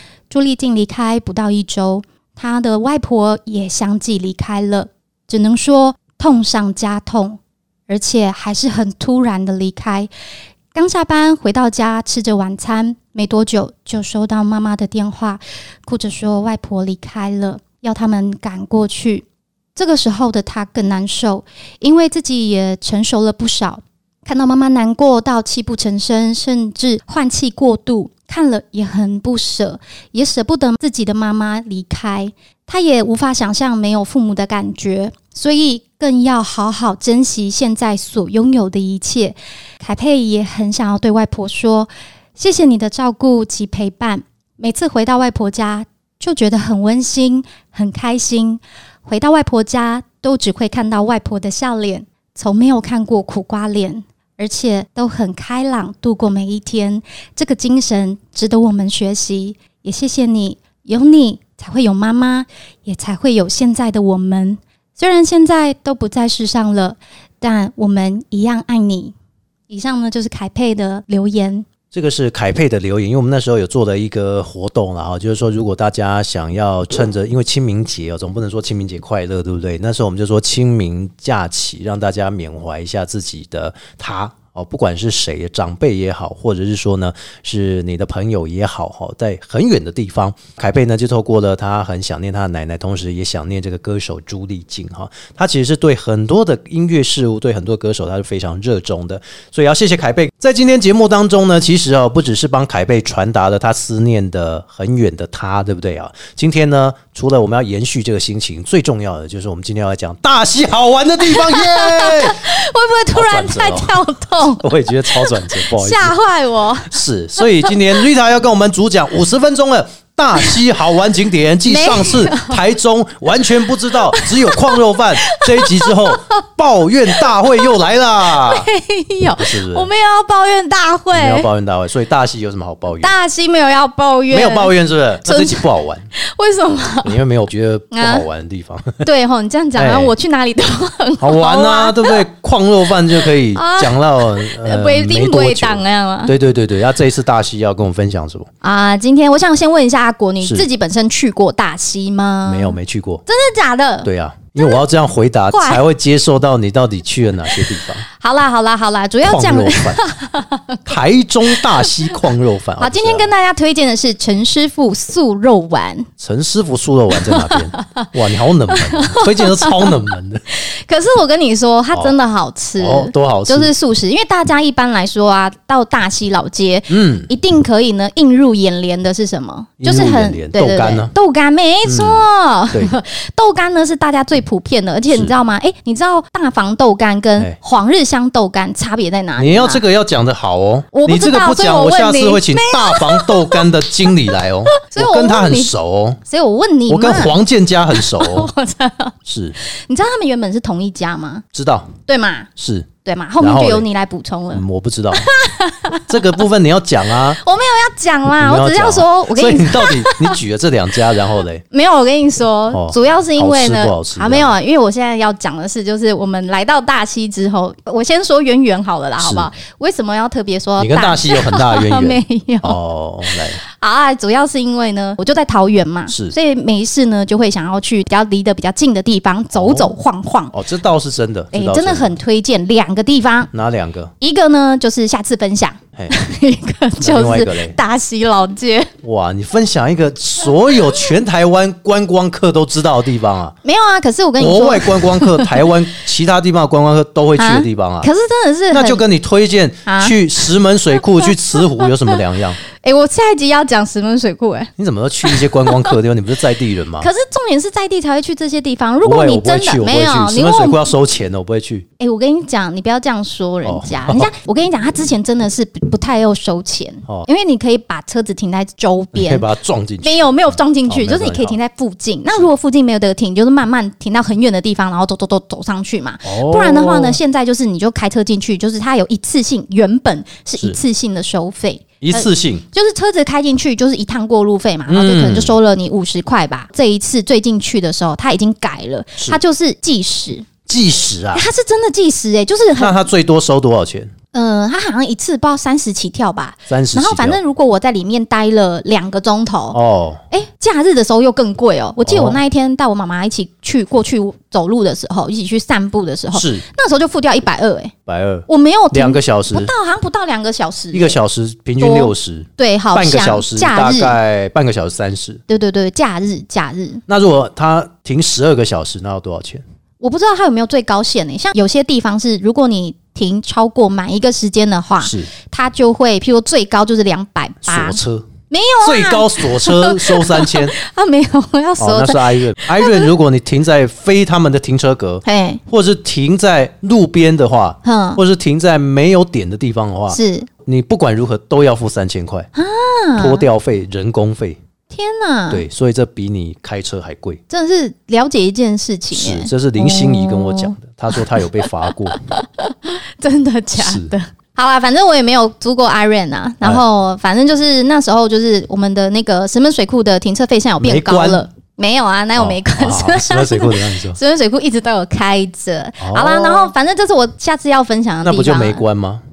朱丽静离开不到一周，她的外婆也相继离开了，只能说痛上加痛，而且还是很突然的离开。刚下班回到家，吃着晚餐，没多久就收到妈妈的电话，哭着说外婆离开了，要他们赶过去。这个时候的她更难受，因为自己也成熟了不少，看到妈妈难过到泣不成声，甚至换气过度，看了也很不舍，也舍不得自己的妈妈离开。她也无法想象没有父母的感觉，所以更要好好珍惜现在所拥有的一切。凯佩也很想要对外婆说：“谢谢你的照顾及陪伴。”每次回到外婆家，就觉得很温馨，很开心。回到外婆家，都只会看到外婆的笑脸，从没有看过苦瓜脸，而且都很开朗度过每一天。这个精神值得我们学习，也谢谢你，有你才会有妈妈，也才会有现在的我们。虽然现在都不在世上了，但我们一样爱你。以上呢就是凯佩的留言。这个是凯佩的留言，因为我们那时候有做了一个活动啦，然后就是说，如果大家想要趁着，因为清明节哦，总不能说清明节快乐，对不对？那时候我们就说清明假期，让大家缅怀一下自己的他哦，不管是谁，长辈也好，或者是说呢，是你的朋友也好，哈，在很远的地方，凯佩呢就透过了他很想念他的奶奶，同时也想念这个歌手朱丽静哈，他其实是对很多的音乐事物，对很多歌手他是非常热衷的，所以要谢谢凯贝。在今天节目当中呢，其实哦，不只是帮凯贝传达了他思念的很远的他，对不对啊？今天呢，除了我们要延续这个心情，最重要的就是我们今天要来讲大溪好玩的地方耶！ 会不会突然哦太跳动， 我也觉得超转折，不好意思，吓坏我？是。所以今天 Rita 要跟我们主讲五十分钟了。大溪好玩景点，继上次台中完全不知 道，只有矿肉饭这一集之后，抱怨大会又来啦。没有，是不是？我们也要抱怨大会。没有抱怨大会，所以大戏有什么好抱怨？大西没有要抱怨，没有 抱怨是不是？那真的这集不好 玩，为什么？你又没有觉得不好玩的地方，对吼，你这样讲，哎然后我去哪里都很好玩啊，对不对？矿肉饭就可以讲到 呃违没定多违久。档那样啊。对对对对，那这一次大戏要跟我们分享什么？啊，今天我想先问一下阿国，你是自己本身去过大溪吗？没有，，没去过。嗯真的假的？对啊，因为我要这样回答，怪才会接受到你到底去了哪些地 方。好啦，好啦，好啦，主要这样矿。肉饭， 台中大溪矿肉饭。好，哦今天不是跟啊大家推荐的是陈师傅素肉丸，陈师傅酥肉丸在哪 边？哇，你好冷门哦，推荐都超冷门的。可是我跟你说，它真的好吃，哦，多好吃！ 就是素食。因为大家一般来说啊，到大溪老街，嗯，一定可以呢映入眼帘的是什么？映就入是很眼帘对豆对干啊对呢，豆干没错。 对，豆干呢是大家最普遍的，而且你是知道吗？哎、你知道大房豆干跟哎黄日香豆干差别在哪里吗？你要这个要讲的好哦，我不你这个知道不所以讲，我我问下你次会请大房豆干的经理来哦。 所以我跟他问很你熟哦，所以我问你嘛，我跟黄建家很熟哦， 我知道，是你知道他们原本是同一家吗？知道对嘛？是，对嘛？后面然后就由嘞你来补充了。嗯，我不知道 这个部分你要讲啊，我没有要讲你啦，没有我只是要讲啊说，我所以跟你你到底你举了这两家，然后 嘞，没有，我跟你说，哦主要是因为好吃呢不好吃啊，没有，啊，因为我现在要讲的是，就是我们来到大溪之后，我先说渊源好了啦，是好不好？为什么要特别说啊 你跟大西有很大的渊没源有？哦，来啊，主要是因为呢，我就在桃园嘛，是所以没事呢就会想要去比较离得比较近的地方走走晃晃。哦，这倒是真的，哎、这倒是真的很推荐两个地方，哪两个？一个呢就是下次分享， 嘿，一个那另就外一个是嘞大溪老街。哇，你分享一个所有全台湾观光客都知道的地方 啊，没有啊，可是我跟你国说外观光客、台湾其他地方的观光客都会去的地方啊。可是真的是那很就跟你推荐啊去石门水库、去慈湖有什么两样？哎、我下一集要讲石门水库哎、你怎么都去一些观光客的地方？你不是在地人吗？可是重点是在地才会去这些地方。如不果会，你我不真会去，啊的我不没会有，去。你石问门水库我，要收钱的，我不会 去。哎、我跟你讲，你不要这样说人家，哦人家我跟你讲，他之前真的是不不太要收钱，哦因为你可以把车子停在周 你可以边。把它撞进去。没有没有装进哦去，没有就是你可以停在附近。那如果附近没有得停，就是慢慢停到很远的地方，然后走走走走上去嘛。哦不然的话呢，现在就是你就开车进去，就是它有一次性，原本是是一次性的收费，一次性就是车子开进去就是一趟过路费嘛，嗯然后就可能就收了你五十块吧。这一次最近去的时候，它已经改了，是它就是计时，哎计时啊它，是真的计时诶、就是那很他最多收多少钱？呃，它好像一次不知道三十起跳吧。三十。然后反正如果我在里面待了两个钟头，哦，哎、假日的时候又更贵哦。我记得哦我那一天带我妈妈一起去过去走路的时候，一起去散步的时候，是那时候就付掉一百二哎，百二，我没有停两个小时不，到，好像不到两个小时欸，一个小时平均多六十，对，好像半个小时假大日。概半个小时三十。对对对，假日假日，那如果他停十二个小时，那要多少钱？我不知道它有没有最高限呢、像有些地方是，如果你停超过满一个时间的话，是它就会，譬如最高就是两百八锁，车，没有最高锁车 收三千。啊，没有，我要哦，说那 的，是 i r o n i r o n 如果你停在非他们的停车格，嘿，或者是停在路边的话，哼，或者是停在没有点的地方的话，嗯是，你不管如何都要付三千块啊，拖吊费、人工费，天哪，对，所以这比你开车还贵。真的是了解一件事情、是，欸，这是林心怡跟我讲哦的，她说她有被罚 过，真的假是哎的？好啊，反正我也没有租过 Iron 啊，然后反正就是那时候就是我们的那个石门水库的停车费现在有变没高关了，没有啊，哪有没关哦好好好石门水库的样子。石门水库一直都有开着，哦好啦，然后反正这是我下次要分享的那地不方就啊、没关吗？